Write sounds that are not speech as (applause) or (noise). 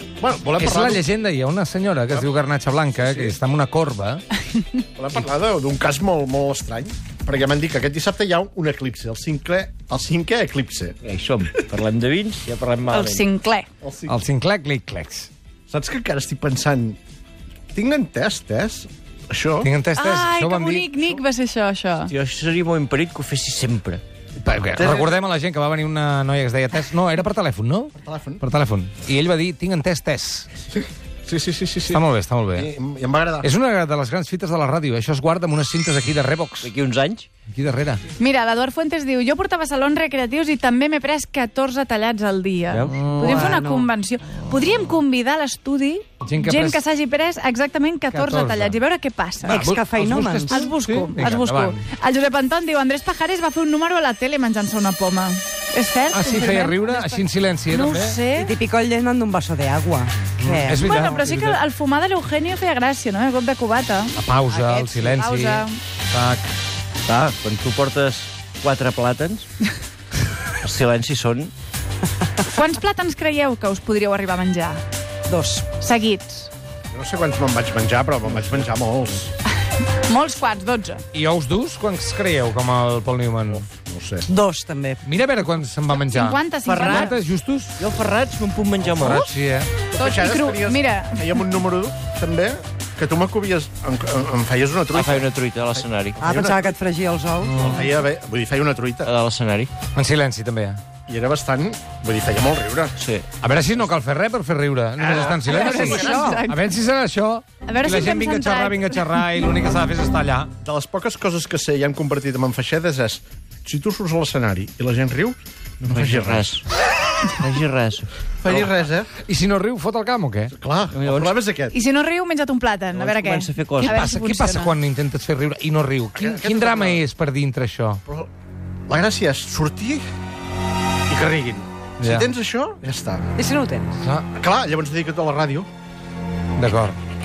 Bueno, volem És la parlar, llegenda, hi ha una senyora que es diu Garnatxa Blanca, que està en una corba. volem parlar de- d'un cas molt, molt estrany, perquè m'han dit que aquest dissabte hi ha un eclipse, el cinquè, el cinquè eclipse. Ja hi som. Parlem de vins, ja parlem El malament. Sinclair. El cinquè. El Sinclair Clic-Clecs. Saps que encara estic pensant... Tinc entès, Tess, això? Tinc entès? Ai, Això ho que vam dir... bonic, Nic, va ser això, això. Jo això seria molt imperit que ho fessis sempre. Perquè Recordem a la gent que va venir una noia que es deia Tess. No, era per telèfon, no? Per telèfon. Per telèfon. I ell va dir, tinc entès Tess. Sí, sí, sí, sí. sí. Està molt bé, està molt bé. I, I em va agradar. És una de les grans fites de la ràdio. Això es guarda amb unes cintes aquí de Revox, D'aquí uns anys. aquí darrere. Mira, l'Eduard Fuentes diu, jo portava salons recreatius i també m'he pres 14 tallats al dia. Veus? Podríem fer una convenció. Podríem convidar a l'estudi Gent gent que ha pres- que s'hagi pres exactament 14, 14. tallats i veure què passa. Va, vol- Excafeïnòmens. Ah, els busques tu? Sí? Els busco, Vinga, els busco. endavant. El Josep Anton diu, Andrés Pajares va fer un número a la tele menjant-se una poma. És cert? Ah, sí, feia riure, així en silenci, eh, No ho també? sé. Típico el llenando un vaso de agua. Que... És veritat. Bueno, però sí és que veritat. el fumar de l'Eugenio feia gràcia, no? El cop de cubata. La pausa, Aquest, el silenci... pausa. Tac. Clar, quan tu portes quatre (laughs) plàtans, els silencis són... Quants plàtans creieu que us podríeu arribar a menjar? Dos. Seguits. No sé quants me'n vaig menjar, però me'n vaig menjar molts. Molts quants, 12. I ous durs, quants creieu, com el Paul Newman? No ho sé. Dos, també. Mira a veure quan se'n va menjar. 50, 50. Ferrats, justos? Jo ferrats me'n puc menjar Ferrats, molts. sí, eh? Tots i Ara cru. estaries- Mira, Fèiem un número 1, també, que tu m'acobies... Em, em, em feies una Va Ah, truita. fer Ah, una truita a l'escenari. Ah, pensava que et fregia els ous. Em feia bé, vull dir, feia una truita. A l'escenari, En silenci, també. I era bastant... Vull dir, feia molt riure. sí. A veure si no cal fer res per fer riure. Ah. Només estar en silenci. si serà això. A veure si serà això. A veure I la si ens gent hem vinga a centrat. xerrar, vinga a xerrar, i l'únic que s'ha de fer és estar allà. De les poques coses que sé i hem convertit en enfaixedes és... Si tu surts a l'escenari i la gent riu, no, No facis res. No facis res. Facis res, eh? I si no riu, fot el camp o què? Clar, el problema és aquest. i si no riu, menja't un plàtan. A veure què. comença a fer coses. A Què veure passa, si què funciona. passa quan intentes fer riure i no riu? Quin, Aquest- quin aquest drama és el és per dintre això? Però la gràcia és sortir i que riguin. Si Ja. tens això, ja està. I si no ho tens? Ah, Clar, llavors dedica't a la ràdio. D'acord.